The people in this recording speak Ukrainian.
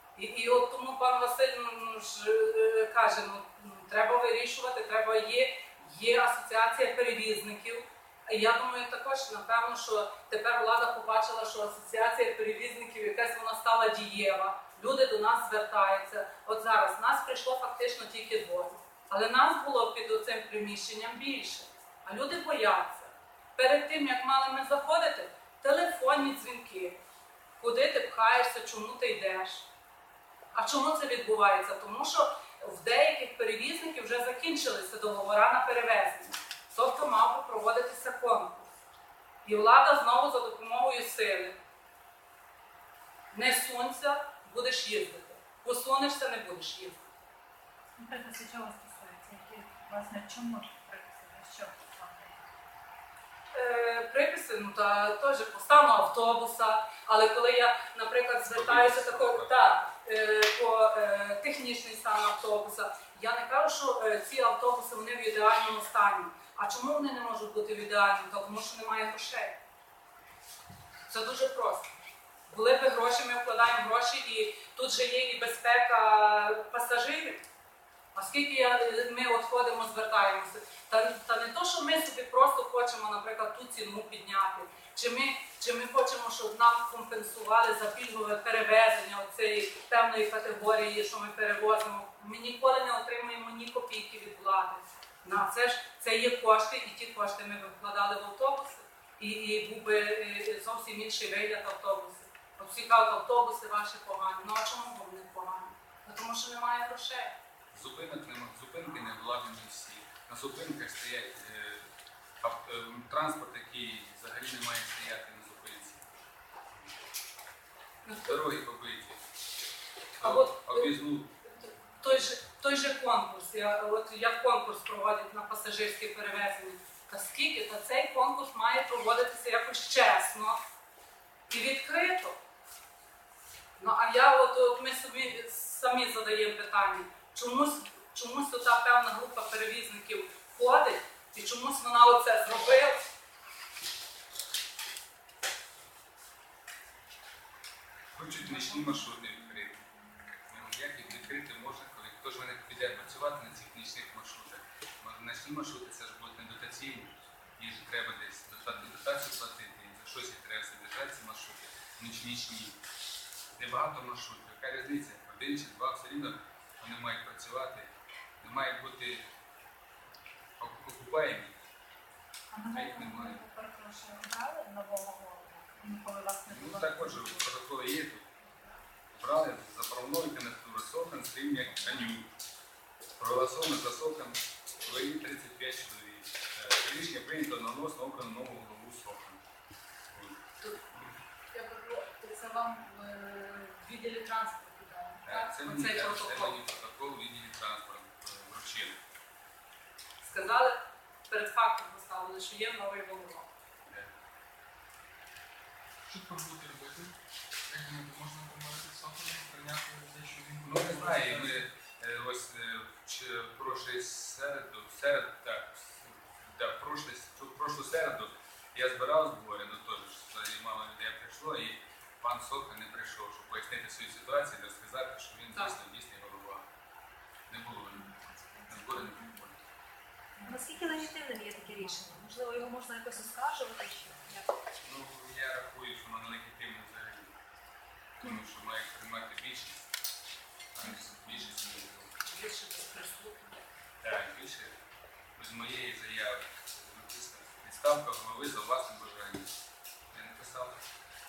І, і от тому пан Василь ну, ну, ж, е, каже, ну, ну, треба вирішувати, треба є, є асоціація перевізників. Я думаю, також напевно, що тепер влада побачила, що асоціація перевізників якась вона стала дієва. Люди до нас звертаються. От зараз нас прийшло фактично тільки двоє, але нас було під цим приміщенням більше. А люди бояться. Перед тим як мали ми заходити, телефонні дзвінки. Куди ти пхаєшся, чому ти йдеш? А чому це відбувається? Тому що в деяких перевізників вже закінчилися договори на перевезення. Тобто мав би проводитися конкурс. І влада знову за допомогою сили. Не сунься, будеш їздити. Посунешся, не будеш їздити. Приписи чого стосується? Які, власне, чому приписи? Що? Е, приписи, ну та теж по стану автобуса. Але коли я, наприклад, звертаюся тако, так, по е, технічний стан автобуса, я не кажу, що е, ці автобуси вони в ідеальному стані. А чому вони не можуть бути в ідеальному? Тому що немає грошей. Це дуже просто. Були б гроші, ми вкладаємо гроші, і тут же є і безпека пасажирів. А скільки я, ми от ходимо, звертаємося, та, та не то, що ми собі просто хочемо, наприклад, ту ціну підняти, чи ми, чи ми хочемо, щоб нам компенсували за пільгове перевезення цієї певної категорії, що ми перевозимо. Ми ніколи не отримуємо ні копійки від влади. На це ж це є кошти, і ті кошти ми вкладали в автобуси, і, і був би е, зовсім інший вигляд автобусів. Всі кажуть, автобуси ваші погані. Ну а чому вони погані? Ну, Тому що немає грошей. Зупинок нема, зупинки не владені всі. На зупинках стоять е, е, транспорт, який взагалі не має стояти на зупинці. Дороги побиті. А от- Об'їзну той же, той же конкурс, я, от як конкурс проводять на пасажирське перевезення. Та скільки? Та цей конкурс має проводитися якось чесно і відкрито. Ну а я от, от ми собі самі задаємо питання, чомусь, чомусь ота певна група перевізників ходить і чомусь вона оце зробила. хочуть нічні маршрути відкрити. Ну, Як їх відкрити можна, коли хто ж вони піде працювати на цих нічних маршрутах? Нічні маршрути це ж будуть не дотаційні. Їх же треба десь дота- дотацію платити, за щось їх треба содержати ці маршрути. Ніч нічні. Небагато маршрутів. Яка різниця? Один чи два все рівно вони мають працювати, не мають бути оку- окупаємі. А ми їх немає. перепрошую, брали нового голову? Ну, коли вас не Ну було? так протоколи є тут. Брали заправною кандидатуру Сохан, Стрімняк, Аню. Проголосовано за Сохан свої 35 чоловік. Е, Рішення прийнято одноголосно обрано нового голову Сохан. Я кажу, це вам в відділі транспорту дали. Е, Це мені, Оцей це протокол. протокол відділі транспорту е, вручили. Сказали, перед фактом поставили, що є новий голова. Що тепер будете робити? Як думаєте, можна помирити з Сахаром, прийняти те, що він Ну, не знаю, ми е, ось е, чи- прошлий середу, серед, так, так, прошлий, прошлу середу я збирав збори, ну теж ж і мало людей прийшло, і пан Соха не прийшов, щоб пояснити свою ситуацію, розказати, що він Так. дійсно дійсний голова. Не було на збори не приходить. Наскільки легітимним є таке рішення? Можливо, його можна якось оскаржувати чи? Ну, я рахую, що воно нелегітимне взагалі. Тому що має приймати більшість, а більшість не. Більше прислухання. Так, більше без моєї заяви написано відставка голови за власним